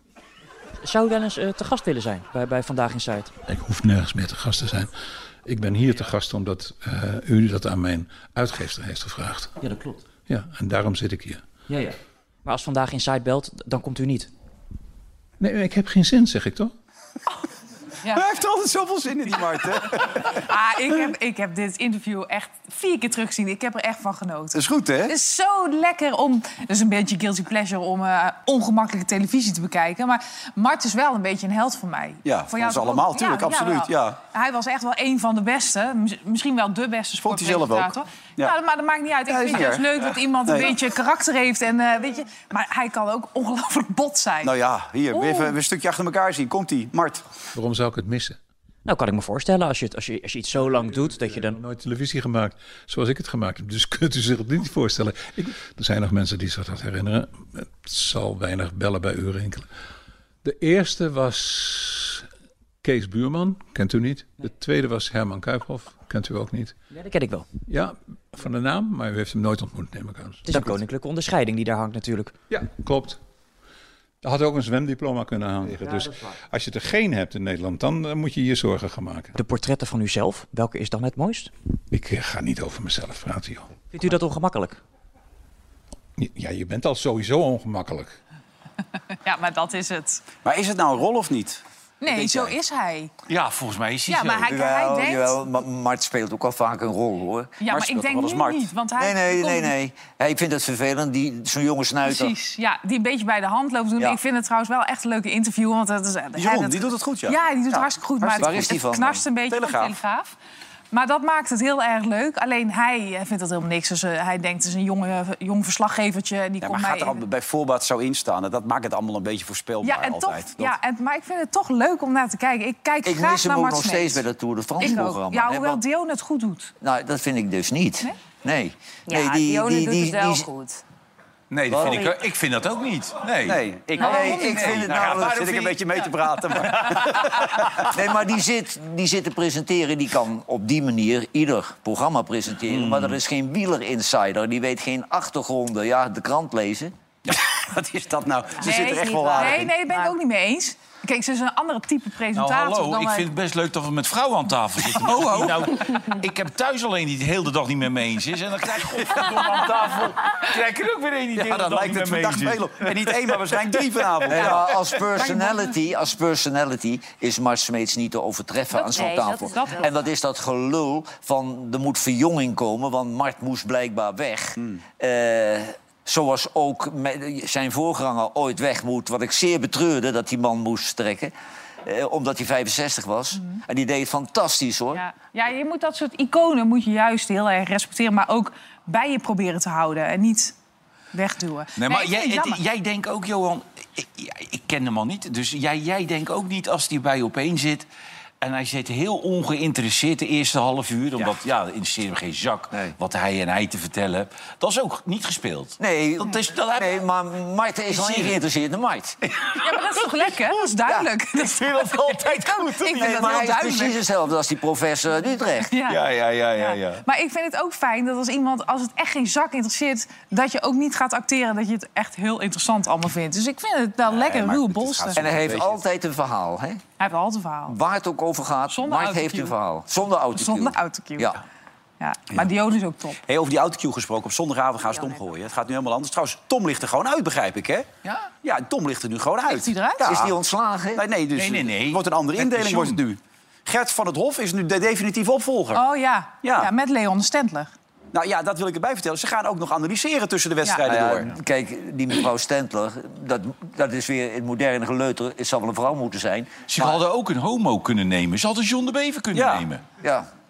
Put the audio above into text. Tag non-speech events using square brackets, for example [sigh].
Zou u wel eens eh, te gast willen zijn bij, bij Vandaag in Zuid? Ik hoef nergens meer te gast te zijn. Ik ben hier te gast omdat eh, u dat aan mijn uitgeefster heeft gevraagd. Ja, dat klopt. Ja, en daarom zit ik hier. Ja, ja. Maar als Vandaag in Zuid belt, d- dan komt u niet. Nee, ik heb geen zin, zeg ik toch? Hij heeft altijd zoveel zin in die Marten. Ah, ik heb, ik heb dit interview echt vier keer teruggezien. Ik heb er echt van genoten. is goed, hè? Het is zo lekker om... Het is een beetje guilty pleasure om eh, ongemakkelijke televisie te bekijken. Maar Mart is wel een beetje een held voor mij. Ja, Voor voor jou ons toch ook? allemaal, tuurlijk, absoluut, wel. ja. Hij was echt wel een van de beste. mis- Misschien wel de beste Vond hij zelf ook. sportpresentator. Ja. Nou, maar dat maakt niet uit. Ik Ja, is vind het niet juist erg. leuk dat iemand een Nee. beetje karakter heeft. En, eh, weet je, maar hij kan ook ongelooflijk bot zijn. Nou ja, hier, Oeh. even een stukje achter elkaar zien. Komt-ie, Mart. Waarom zou ik het missen? eh, Nou, kan ik me voorstellen, als je, het, als je, als je iets zo lang doet, dat je dan... nooit televisie gemaakt zoals ik het gemaakt heb. Dus [laughs] kunt u zich het niet voorstellen. Ik, er zijn nog mensen die zich dat herinneren. Het zal weinig bellen bij u rinkelen. De eerste was Kees Buurman, kent u niet. De tweede was Herman Kuiphoff, kent u ook niet. Ja, dat ken ik wel. Ja, van de naam, maar u heeft hem nooit ontmoet, neem ik aan. Het is een koninklijke onderscheiding die daar hangt natuurlijk. Ja, klopt. Hij had ook een zwemdiploma kunnen aanleggen. Ja, dus dat is waar. als je er geen hebt in Nederland, dan eh, moet je je zorgen gaan maken. De portretten van uzelf, welke is dan het mooist? Ik eh, ga niet over mezelf praten, joh. Vindt u dat ongemakkelijk? Ja, je bent al sowieso ongemakkelijk. Ja, maar dat is het. Maar is het nou een rol of niet? Nee, zo is hij. Ja, volgens mij is Ja, maar hij, hij Jawel, denkt... jawel, maar Mart speelt ook al vaak een rol, hoor. Ja, maar ik speelt toch denk wel nu eens Mart? niet, want hij... Nee, nee, komt- nee, nee. Hij vindt het vervelend, die- zo'n jonge snuiter. Precies, ja, die een beetje bij de hand loopt doen. Ja. Ik vind het trouwens wel echt een leuke interview. Want dat is, Jeroen, die doet het goed, ja. Ja, die doet het Ja, hartstikke hartstikke goed. maar het, goed. Waar is die het van knarst dan? een beetje Telegraaf. van de Telegraaf. Maar dat maakt het heel erg leuk. Alleen hij eh, vindt dat helemaal niks. Dus eh, hij denkt, het is een jonge, jong verslaggevertje. en Ja, Die maar komt gaat mij er al bij voorbaat zo in staan. En dat maakt het allemaal een beetje voorspelbaar ja, en toch, altijd. Dat- ja en, maar ik vind het toch leuk om naar te kijken. Ik kijk Ik graag mis hem naar ook Mart nog Smeets. steeds bij dat Tour de France Ik ook. programma. Ja, hè, hoewel want- Dion het goed doet. nou, dat vind ik dus niet. Nee? Nee, Ja, Dione doet het wel goed. Nee, dat vind Waarom? ik, ik vind dat ook niet. Nee, Nee, ik, Nou, nee, waarom ik niet? vind het Nou ja, nou, waarom zit ik vind een je- beetje mee te praten. Maar... Nee, maar die zit, die zit te presenteren. Die kan op die manier ieder programma presenteren. Hmm. Maar er is geen wieler-insider. Die weet geen achtergronden. Ja, de krant lezen. [laughs] Wat is dat nou? Ze Nee, zit er is echt niet wel waar. aardig Nee, in. nee, daar ben Nou. ik ook niet mee eens. Kijk, ze is een andere type Nou, presentator. hallo, dan ik wij. vind het best leuk dat we met vrouwen aan tafel zitten. Maar als die Nou, ik heb thuis alleen die het de hele dag niet meer mee eens is. En dan krijg ik godverdomme aan tafel. Krijg ik er ook weer een die de hele Ja, dat dag lijkt niet het meer vandaag mee eens veel op. En niet één, maar waarschijnlijk drie vanavond. Nee, maar als personality, als personality is Mart Smeets niet te overtreffen aan zo'n nee, dat tafel. is dat wel. en wat is dat gelul van er moet verjonging komen, want Mart moest blijkbaar weg. Mm. Eh, zoals ook me- zijn voorganger ooit weg moet, wat ik zeer betreurde dat die man moest trekken. eh, omdat hij 65 was. En die deed het fantastisch hoor. Mhm. Ja. ja, je moet dat soort iconen moet je juist heel erg respecteren. Maar ook bij je proberen te houden en niet wegduwen. Nee, maar ik jij, vind het het- jammer. jij denkt ook, Johan... Ik, ja, ik ken hem al niet, dus jij, jij denkt ook niet als hij bij opeen zit... en hij zit heel ongeïnteresseerd de eerste half uur... omdat, ja, dat interesseert hem geen zak Nee. wat hij en hij te vertellen hebben. Dat is ook niet gespeeld. Nee, Dat is, dat heb- nee, maar Mart is al niet geïnteresseerd in Mart. Ja, maar dat is toch lekker? Dat is duidelijk. Dat is- vind [laughs] dat altijd goed. ik vind Nee, dat maar heel hij is duidelijk. precies hetzelfde als die professor uit Utrecht. Ja. Ja, ja, ja, ja, ja. Maar ik vind het ook fijn dat als iemand, als het echt geen zak interesseert... dat je ook niet gaat acteren dat je het echt heel interessant allemaal vindt. Dus ik vind het wel lekker maar ruw het bolster. gaat Hij En hij heeft altijd een verhaal, hè? heeft altijd een verhaal. Waar het ook over gaat, Zonder Mart heeft autocue. een verhaal. Zonder autocue. Zonder autocue. Ja. Ja. Maar Dion is ook top. Hey, over die autocue gesproken, op zondagavond gaan ze het omgooien. Het gaat nu helemaal anders. Trouwens, Tom ligt er gewoon uit, begrijp ik, hè? Ja? Ja, Tom ligt er nu gewoon uit. Ligt hij eruit? Ja. Is die ontslagen? Nee, nee, dus Nee, nee, nee. het wordt een andere Met indeling wordt het nu. Gert van het Hof is nu de definitieve opvolger. Oh ja. Ja. ja. met Leon de Stendler. Nou ja, dat wil ik erbij vertellen. Ze gaan ook [laughs] nog analyseren tussen de wedstrijden Nou door. ja, kijk, die mevrouw Stentler, dat, dat is weer het moderne geleuter. Het zal wel een vrouw moeten zijn. Ze Maar- hadden ook een homo kunnen nemen. Ze hadden John de Bever kunnen Ja. nemen. Ja.